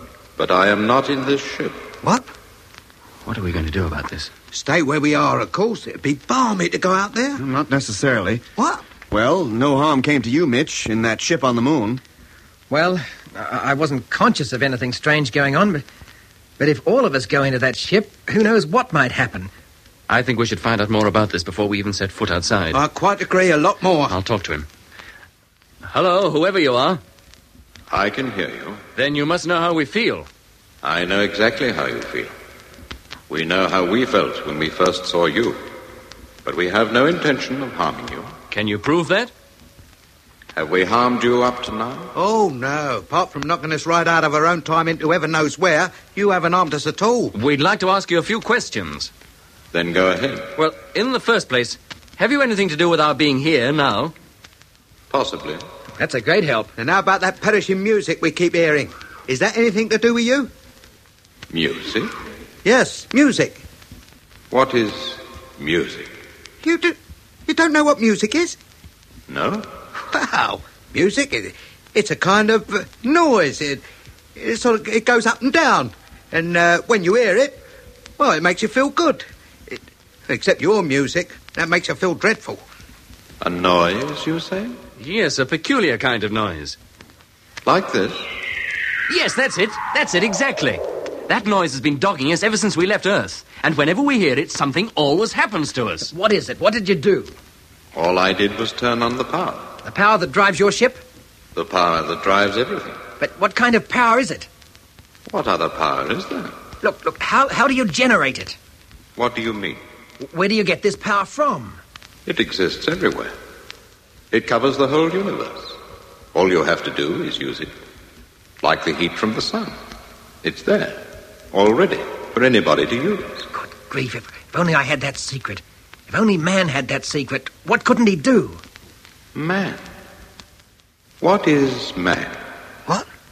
but I am not in this ship. What? What are we going to do about this? Stay where we are, of course. It'd be balmy to go out there. Not necessarily. What? Well, no harm came to you, Mitch, in that ship on the moon. Well, I, I wasn't conscious of anything strange going on, but, but if all of us go into that ship, who knows what might happen? I think we should find out more about this before we even set foot outside. I quite agree, a lot more. I'll talk to him. Hello, whoever you are. I can hear you. Then you must know how we feel. I know exactly how you feel. We know how we felt when we first saw you. But we have no intention of harming you. Can you prove that? Have we harmed you up to now? Oh, no. Apart from knocking us right out of our own time into heaven knows where, you haven't harmed us at all. We'd like to ask you a few questions. Then go ahead. Well, in the first place, have you anything to do with our being here now? Possibly. That's a great help. And how about that perishing music we keep hearing? Is that anything to do with you? Music? Yes, music. What is music? You do. You don't know what music is? No? Wow, music. It, it's a kind of uh, noise. It, it sort of it goes up and down, and uh, when you hear it, well, it makes you feel good. It, except your music, that makes you feel dreadful. A noise, you say? Yes, a peculiar kind of noise. Like this? Yes, that's it. That's it, exactly. That noise has been dogging us ever since we left Earth. And whenever we hear it, something always happens to us. What is it? What did you do? All I did was turn on the power. The power that drives your ship? The power that drives everything. But what kind of power is it? What other power is there? Look, look, how, how do you generate it? What do you mean? Where do you get this power from? It exists everywhere. It covers the whole universe. All you have to do is use it. Like the heat from the sun. It's there, already, for anybody to use. Good grief, if, if only I had that secret. If only man had that secret, what couldn't he do? Man. What is man? What?